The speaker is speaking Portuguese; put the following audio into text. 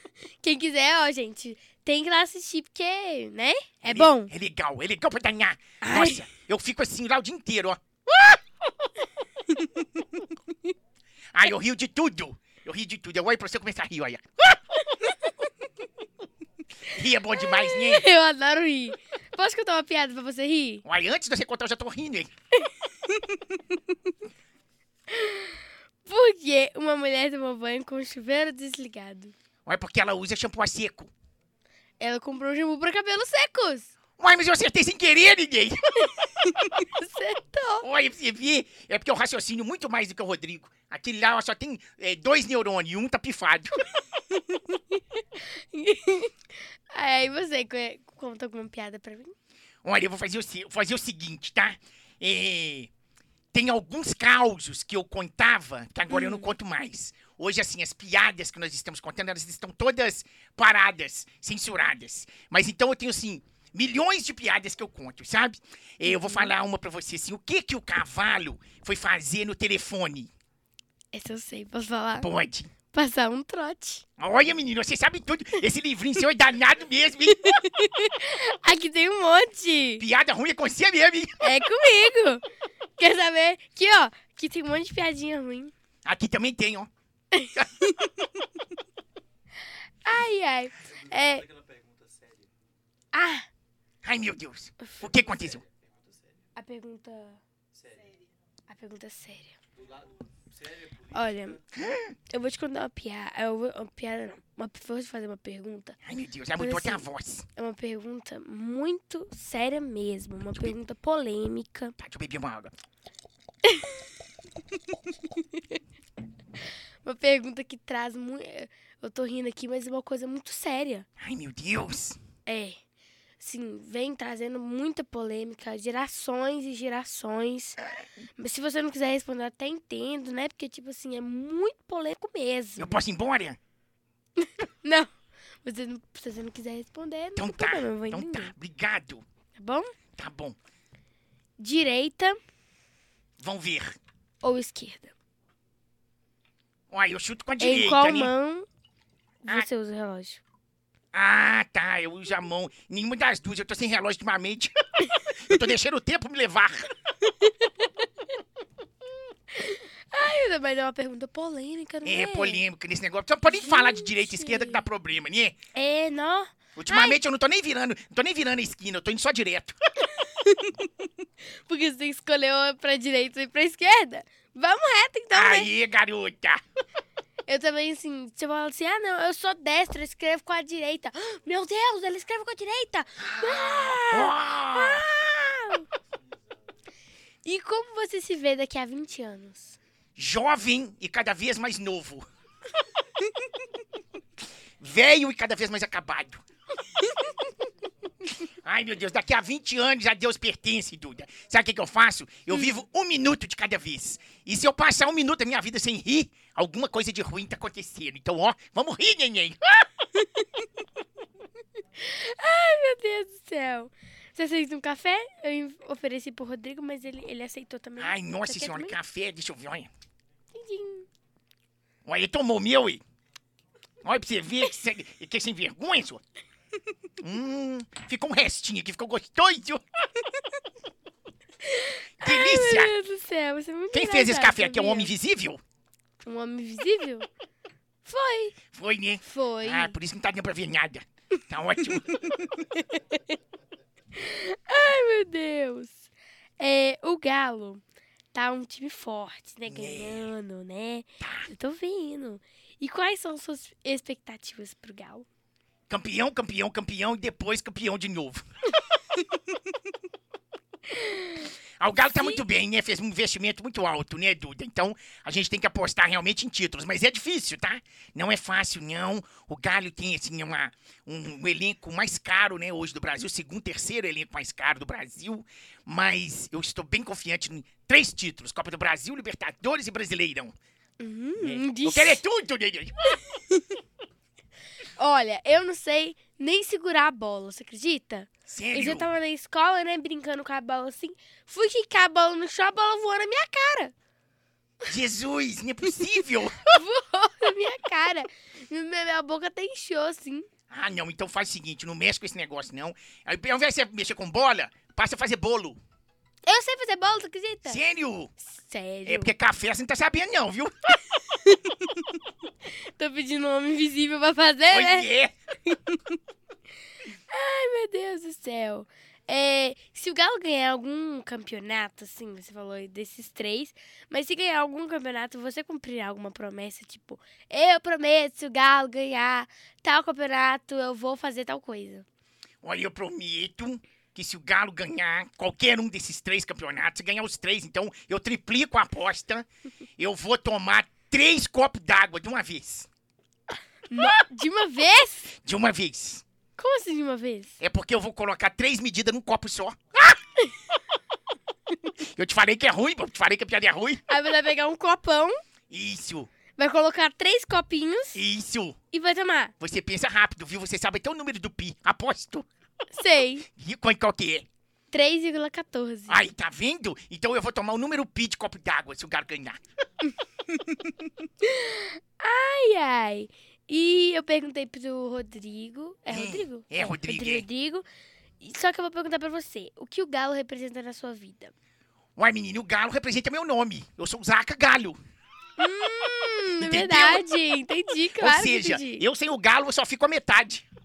Quem quiser, ó, gente, tem que ir lá assistir, porque, né? É Le- bom. É legal, é legal pra ganhar. Ai. Nossa, eu fico assim lá o dia inteiro, ó. Ai, eu rio de tudo. Eu rio de tudo. Eu olho pra você começar a rir, olha. Rir é bom demais, né? Eu adoro rir. Posso contar uma piada pra você rir? Uai, antes de você contar, eu já tô rindo, hein? Por que uma mulher tomou banho com o chuveiro desligado? Uai, porque ela usa shampoo a seco. Ela comprou um shampoo pra cabelos secos. Uai, mas eu acertei sem querer, ninguém. é Acertou. Olha, pra você ver, é porque eu raciocínio muito mais do que o Rodrigo. Aquele lá ó, só tem é, dois neurônios e um tá pifado. Aí você co- conta alguma piada pra mim? Olha, eu vou fazer o, se- fazer o seguinte, tá? É, tem alguns causos que eu contava, que agora eu não conto mais. Hoje, assim, as piadas que nós estamos contando, elas estão todas paradas, censuradas. Mas então eu tenho, assim, milhões de piadas que eu conto, sabe? É, Eu vou falar uma pra você, assim, o que que o cavalo foi fazer no telefone? Essa eu sei, posso falar? Pode. Passar um trote. Olha, menino, você sabe tudo. Esse livrinho seu é danado mesmo, hein? Aqui tem um monte. Piada ruim é com você mesmo, hein? É comigo. Quer saber? Aqui, ó. Aqui tem um monte de piadinha ruim. Aqui também tem, ó. Ai, ai. É. Sabe aquela pergunta séria? Ah, Ai, meu Deus. O que aconteceu? Pergunta séria. a pergunta... Séria. A pergunta séria. Do lado. Séria, política. Olha, eu vou te contar uma piada. Eu vou... Uma piada, não. Uma... Vou te fazer uma pergunta. Ai, meu Deus, ela mudou Mas até a assim- voz. É uma pergunta muito séria mesmo. Uma pergunta polêmica. Tá, deixa eu beber uma água. Uma pergunta que traz muito. Eu tô rindo aqui, mas é uma coisa muito séria. Ai, meu Deus. É. Assim, vem trazendo muita polêmica, gerações e gerações. Mas se você não quiser responder, eu até entendo, né? Porque, tipo assim, é muito polêmico mesmo. Eu posso ir embora? Não. Você não, se você não quiser responder, não Então tem tá. problema, eu vou Então entender. tá. Obrigado. Tá bom? Tá bom. direita Vão ver. ou esquerda? Olha, eu chuto com a em direita, qual né? É mão Ah. você usa o relógio? Ah, tá. Eu uso a mão. Nenhuma das duas. Eu tô sem relógio ultimamente. eu tô deixando o tempo me levar. Ainda mais é uma pergunta polêmica, não é? É polêmica nesse negócio. Você não pode nem falar de direita e esquerda que dá problema, né? É, não. Ultimamente eu não tô nem virando, não tô nem virando a esquina, eu tô indo só direto. Porque você tem que escolher ou pra direita e pra esquerda. Vamos reto, então, né? Aê, garota! Eu também, assim, se eu falar assim, ah, não, eu sou destra, eu escrevo com a direita. Ah, Meu Deus, ela escreve com a direita! Ah. Ó, E como você se vê daqui a 20 anos? jovem e cada vez mais novo. Velho e cada vez mais acabado. Ai, meu Deus, daqui a 20 anos a Deus pertence, Duda. Sabe o que, que eu faço? Eu vivo um minuto de cada vez. E se eu passar um minuto da minha vida sem rir, alguma coisa de ruim tá acontecendo. Então, ó, vamos rir, neném. Meu Deus do céu. Você aceita um café? Eu in- ofereci pro Rodrigo, mas ele, ele aceitou também. Ai, nossa Você quer senhora, também? café, deixa eu ver, olha. Din, din. Olha, ele tomou o meu, e Olha pra você ver que, cê- que é sem vergonha, senhor. Hum, ficou um restinho aqui, ficou gostoso. Meu Delícia! Deus do céu, você é muito Quem fez esse engraçado, café aqui é um sabia? homem invisível? Um homem invisível? Foi. Foi, né? Foi. Ah, por isso que não tá dando pra ver nada. Tá ótimo. Meu Deus. É, o Galo tá um time forte, né? Ganhando, né? Eu tô vendo. E quais são suas expectativas pro Galo? Campeão, campeão, campeão e depois campeão de novo. Ah, o Galo tá muito bem, né? Fez um investimento muito alto, né, Duda? Então, a gente tem que apostar realmente em títulos. Mas é difícil, tá? Não é fácil, não. O Galo tem, assim, uma, um, um elenco mais caro, né, hoje do Brasil. Segundo, terceiro elenco mais caro do Brasil. Mas eu estou bem confiante em três títulos. Copa do Brasil, Libertadores e Brasileirão. Hum, Eu diz- quero é tudo, neném. Olha, eu não sei nem segurar a bola, você acredita? Sério. Eu já tava na escola, né? Brincando com a bola assim. Fui quicar a bola no chão, a bola voou na minha Jesus, não é possível. cara. na minha cara. Minha, minha boca até inchou, assim. Ah, não, então faz o seguinte, não mexe com esse negócio, não. Aí, ao invés de você mexer com bola, passa a fazer bolo. Eu sei fazer bola, você acredita? Sério? Sério. É porque café você não tá sabendo, não, viu? Tô pedindo um homem invisível pra fazer, Pois né? é. Meu Deus do céu. É, se o Galo ganhar algum campeonato, assim, você falou aí desses três, mas se ganhar algum campeonato, você cumprirá alguma promessa? Tipo, eu prometo, se o Galo ganhar tal campeonato, eu vou fazer tal coisa. Olha, eu prometo que se o Galo ganhar qualquer um desses três campeonatos, se ganhar os três, então eu triplico a aposta, eu vou tomar três copos d'água de uma vez. No- de uma vez? De uma vez. Como assim de uma vez? É porque eu vou colocar três medidas num copo só. Eu te falei que é ruim, eu te falei que a piada é ruim. Aí você vai pegar um copão, Isso, vai colocar três copinhos isso. e vai tomar. Você pensa rápido, viu? Você sabe até o número do pi. Aposto. Sei, E qual, qual que é? 3,14. Aí, tá vendo? Então eu vou tomar o número pi de copo d'água se o galo ganhar. Ai, ai. E eu perguntei pro Rodrigo. É Hum, Rodrigo? é Rodrigo, é. Rodrigo. E Só que eu vou perguntar pra você: o que o galo representa na sua vida? Uai, menino, o galo representa meu nome. Eu sou o Zaca Galho. Hum, é Entendeu? verdade. Entendi, claro. Ou seja, que entendi. eu sem o galo eu só fico a metade.